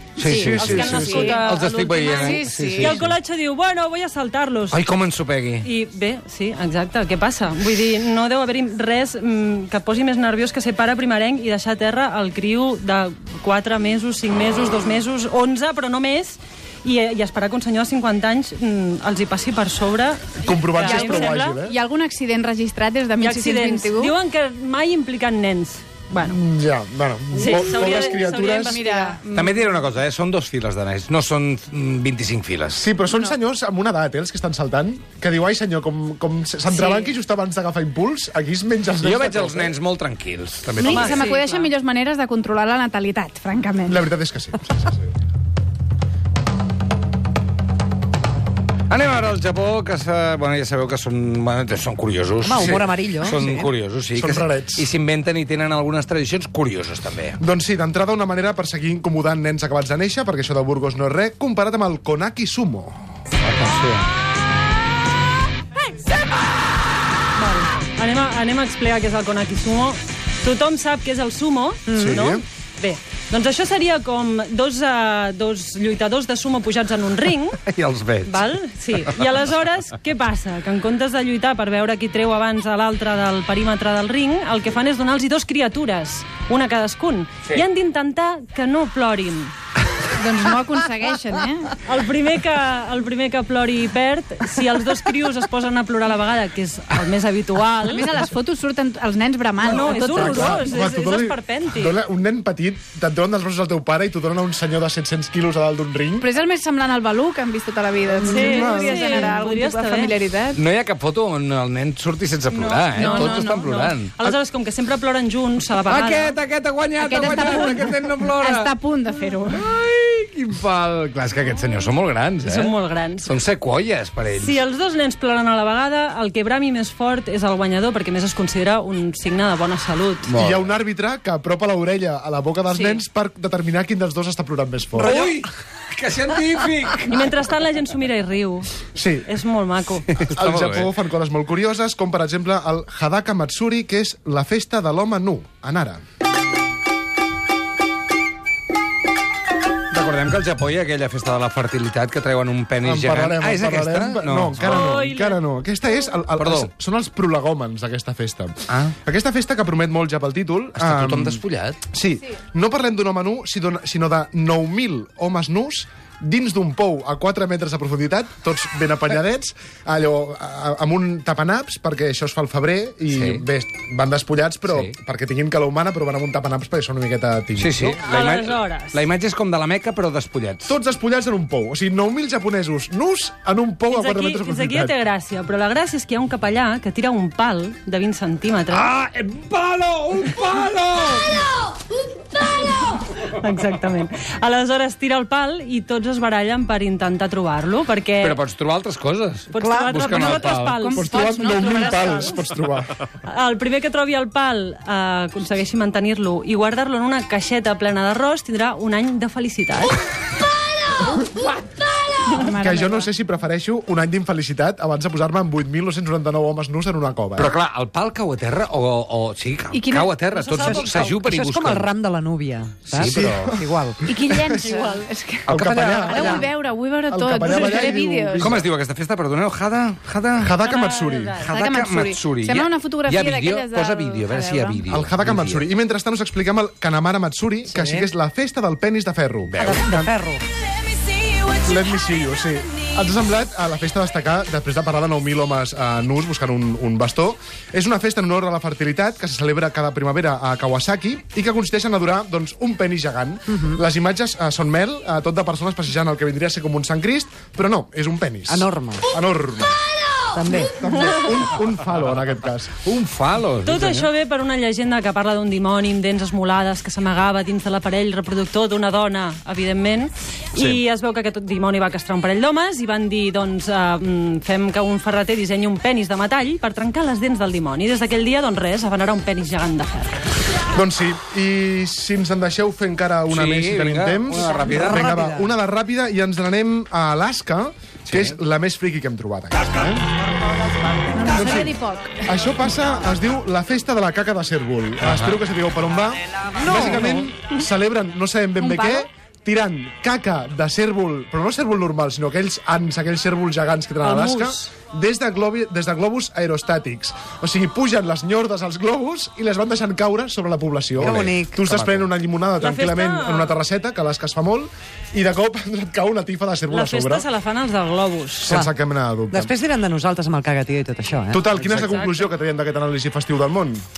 Sí, sí, els que han nascut sí. a- Els a estic l'últim veient, any. eh? Sí, sí, I el sí. colacho diu, bueno, voy a saltarlos. Ai, com ens ho pegui. I bé, sí, exacte, què passa? Vull dir, no deu haver-hi res mm, que et posi més nerviós que ser pare primerenc i deixar a terra el criu de 4 mesos, 5 mesos, 2 mesos, 11, però no més, i, eh, i esperar que un senyor de 50 anys mm, els hi passi per sobre. Comprovant I que a és mi em prou sembla- àgil, eh? Hi ha algun accident registrat des de Hi ha accidents. 1621? Diuen que mai impliquen nens. Bueno, Ja, bueno, Sí, sí, po s'hauria- poques s'hauria criatures... d'investigar. Mira, També et diré una cosa, eh? Són dos files de nens, no són mm, 25 files. Sí, però són no. senyors amb una edat, eh, els que estan saltant, que diu, ai senyor, com, com s'entrebanqui sí. just abans d'agafar impuls, aquí es menja els nens. Jo de veig tot, els eh? nens molt tranquils. També a mi Home, se sí, m'acudeixen clar. millors maneres de controlar la natalitat, francament. La veritat és que sí. sí, sí, sí. Anem ara al Japó, que se... bueno, ja sabeu que són, bueno, doncs són curiosos. Home, humor amarillo, Són sí. curiosos, sí. Són que se- rarets. I s'inventen i tenen algunes tradicions curioses, també. Doncs sí, d'entrada una manera per seguir incomodant nens acabats de néixer, perquè això de Burgos no és res, comparat amb el Konaki Sumo. anem a, anem a explicar què és el Konaki Sumo. Tothom sap què és el sumo, Sí. no? Bé, doncs això seria com dos, uh, dos lluitadors de sumo pujats en un ring, I els veig. Val? Sí. I aleshores, què passa? Que en comptes de lluitar per veure qui treu abans a l'altre del perímetre del ring, el que fan és donar-los dos criatures, una a cadascun, sí. i han d'intentar que no plorin. Doncs no aconsegueixen, eh? El primer, que, el primer que plori perd, si els dos crius es posen a plorar a la vegada, que és el més habitual... A més, a les fotos surten els nens bramant. No, no, a és tots els- horrorós. és- clar, tu és dona- esperpèntic. Dona un nen petit, te'n treuen dels braços al teu pare i t'ho donen a un senyor de 700 quilos a dalt d'un ring. Però és el més semblant al Balú que hem vist tota la vida. Potser podria sí, generar algun podria tipus de estar bé. familiaritat. No hi ha cap foto on el nen surti sense plorar, eh? no, Tots no, estan no, plorant. Aleshores, com que sempre ploren junts a la vegada... Aquest, aquest ha guanyat, Aquest ha està a guanyat, punt. aquest nen no plora. Està a punt de fer-ho. Ai, quin pal. Clar, és que aquests senyors són molt grans, eh? Són molt grans. Són sequoies per ells. Si els dos nens ploren a la vegada, el que brami més fort és el guanyador, perquè a més es considera un signe de bona salut. I hi ha un àrbitre que apropa l'orella a la boca dels Sí. nens per determinar quin dels dos està plorant més fort. Ui, que científic! I mentrestant la gent s'ho mira i riu. Sí, És molt maco. Està Al molt Japó bé. fan coses molt curioses, com per exemple el Hadaka Matsuri, que és la festa de l'home nu, a Nara. Recordem que al Japó hi ha aquella festa de la fertilitat que treuen un penis En gegant. parlarem, ah, en és parlarem. aquesta? No, encara no, Spoiler. encara no. Aquesta és... El, el, Perdó. els, són els prolegòmens d'aquesta festa. Ah. Aquesta festa que promet molt ja pel títol... Està tothom em, despullat. Sí, no parlem d'un home nu, si dona- sinó de 9.000 homes nus dins d'un pou a 4 metres de profunditat, tots ben apanyadets, allò, a- amb un tapanaps, perquè això es fa al febrer, i Sí. sí. bé, van despullats, però Sí. sí. perquè tinguin calor humana, però van amb un tapanaps perquè són una miqueta tímids. Sí, sí. La, ima- Aleshores. la imatge és com de la meca, però despullats. Tots despullats en un pou. O sigui, 9.000 japonesos nus en un pou Fins a 4 aquí, metres de fins aquí ja profunditat. té gràcia, però la gràcia és que hi ha un capellà que tira un pal de 20 centímetres. Ah, un palo, un palo! Exactament. Aleshores tira el pal i tots es barallen per intentar trobar-lo, perquè... Però pots trobar altres coses. Pots trobar busquen el altres pal. pals. Pots trobar Pots, no? 9.000 Trobaràs pals, pots trobar. El primer que trobi el pal eh, aconsegueixi mantenir-lo i guardar-lo en una caixeta plena d'arròs tindrà un any de felicitat. que jo no sé si prefereixo un any d'infelicitat abans de posar-me amb 8.999 homes nus en una cova. eh? Però clar, el pal cau a terra o... o sí, cau, I quina- cau a terra. No se sap on Tots cau. s'ajupen i Això és com busquen. el ram de la núvia, saps? Sí, però- Igual. I qui llença? Igual. És que... El capellà. Ara ho vull veure, ho vull veure El tot. capellà Buscaré ballar i diu, vídeos. Com es diu aquesta festa? Perdoneu, Hada... Hada... Hadaka Matsuri. Hadaka Matsuri. Sembla Hi ha- una fotografia hi ha vídeo? d'aquelles del- Posa vídeo, a veure a si hi ha veure. vídeo. El Hadaka Vídeo. Matsuri. I mentrestant us expliquem el Kanamara Matsuri, que sí que és la festa del penis de ferro. De, de ferro. Let me see what Let me see you, sí. Ens ha semblat a la festa destacar, després de parlar de 9.000 homes eh, nus buscant un, un bastó. És una festa en honor a la fertilitat que se celebra cada primavera a Kawasaki i que consisteix en adorar doncs, un penis gegant. Les imatges eh, són mel, eh, tot de persones passejant el que vindria a ser com un Sant Crist, però no, és un penis. Enorme. Enorme. També. També un, un falo, en aquest cas. Un falo. Tot això ve per una llegenda que parla d'un dimoni amb dents esmolades que s'amagava dins de l'aparell reproductor d'una dona, evidentment, i es veu que aquest dimoni va castrar un parell d'homes i van dir, doncs, eh, mm, fem que un ferreter dissenyi un penis de metall per trencar les dents del dimoni. I des d'aquell dia, doncs res, abanarà un penis gegant de ferro. Doncs sí, i si ens en deixeu fer encara una Sí, més, si tenim vinga, temps... una de ràpida. Vinga, va, Ràpida. una de ràpida i ens n'anem a Alaska, que és la més friqui que hem trobat. eh? Alaska, No sabia dir poc. Això passa, es diu la festa de la caca de cérvol. Espero que sapigueu per on va. No. Bàsicament celebren, no sabem ben Un bé què, palo? tirant caca de cérvol, però no cérvol normal, sinó aquells ants, aquells cérvols gegants que tenen a El Alaska, mus. des de, globi, des de globus aerostàtics. O sigui, pugen les nyordes als globus i les van deixant caure sobre la població. Que bonic. Tu estàs prenent una llimonada La tranquil·lament festa- en una terrasseta, que a Alaska es fa molt, i de cop et cau una tifa de cérvol La a sobre. festa se la fan els del Globus. Sense Clar. cap mena de dubte. Després diran de nosaltres amb el cagatiu i tot això, eh? Total, quina és la conclusió que traiem d'aquest anàlisi festiu del món?